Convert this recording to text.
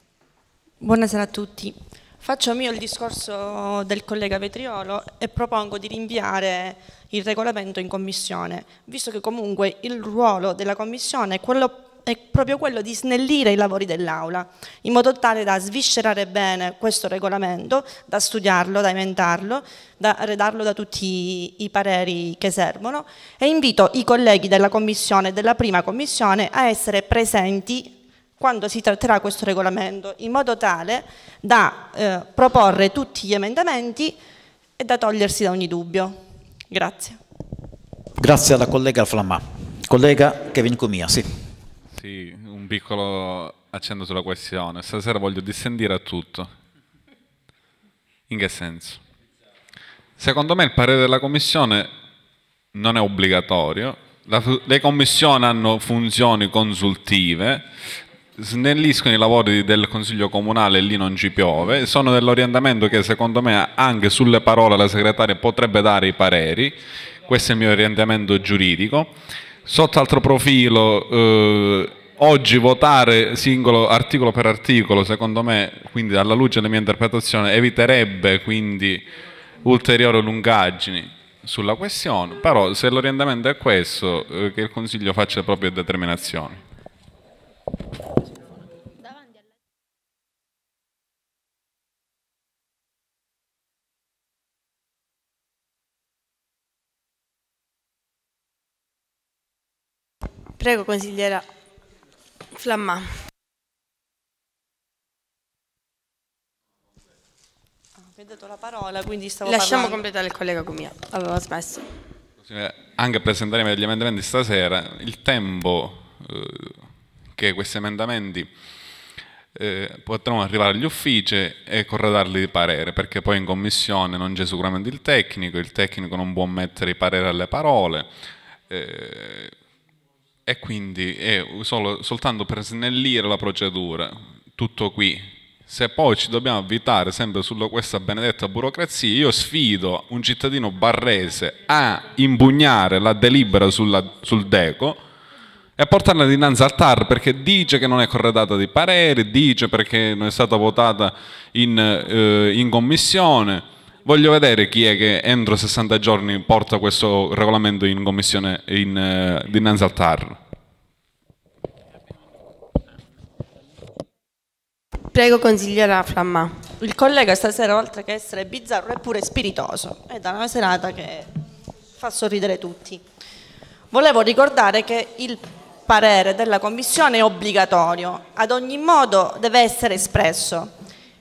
Buonasera a tutti. Faccio mio il discorso del collega Vetriolo e propongo di rinviare il regolamento in commissione, visto che comunque il ruolo della commissione è, quello- è proprio quello di snellire i lavori dell'Aula, in modo tale da sviscerare bene questo regolamento, da studiarlo, da inventarlo, da redarlo da tutti i pareri che servono e invito i colleghi della commissione, della prima commissione, a essere presenti quando si tratterà questo regolamento, in modo tale da eh, proporre tutti gli emendamenti e da togliersi da ogni dubbio. Grazie. Grazie alla collega Flammà. Collega Kevin Cumia, sì. Sì, un piccolo accento sulla questione. Stasera voglio dissentire a tutto. In che senso? Secondo me il parere della Commissione non è obbligatorio. La- le commissioni hanno funzioni consultive, snelliscono i lavori del Consiglio Comunale lì non ci piove. Sono dell'orientamento che secondo me anche sulle parole la segretaria potrebbe dare i pareri. Questo è il mio orientamento giuridico. Sotto altro profilo, eh, oggi votare singolo articolo per articolo, secondo me, quindi alla luce della mia interpretazione, eviterebbe quindi ulteriori lungaggini sulla questione, però se l'orientamento è questo, eh, che il Consiglio faccia le proprie determinazioni. Prego, consigliera Flammà. Mi ha dato la parola, quindi stavo Lasciamo parlando. completare il collega Cumia. Aveva smesso. Anche presenteremo degli emendamenti stasera, il tempo eh, che questi emendamenti eh, potranno arrivare agli uffici e corredarli di parere, perché poi in commissione non c'è sicuramente il tecnico, il tecnico non può mettere i pareri alle parole. eh, e quindi è solo- soltanto per snellire la procedura, tutto qui. Se poi ci dobbiamo avvitare sempre su questa benedetta burocrazia, io sfido un cittadino barrese a impugnare la delibera sulla- sul DECO e portarla dinanzi al TAR perché dice che non è corredata di pareri, dice perché non è stata votata in, eh, in commissione. Voglio vedere chi è che entro 60 giorni porta questo regolamento in commissione in, eh, dinanzi al TAR. Prego, consigliera Flammà. Il collega stasera, oltre che essere bizzarro, è pure spiritoso. È da una serata che fa sorridere tutti. Volevo ricordare che il parere della Commissione è obbligatorio, ad ogni modo deve essere espresso.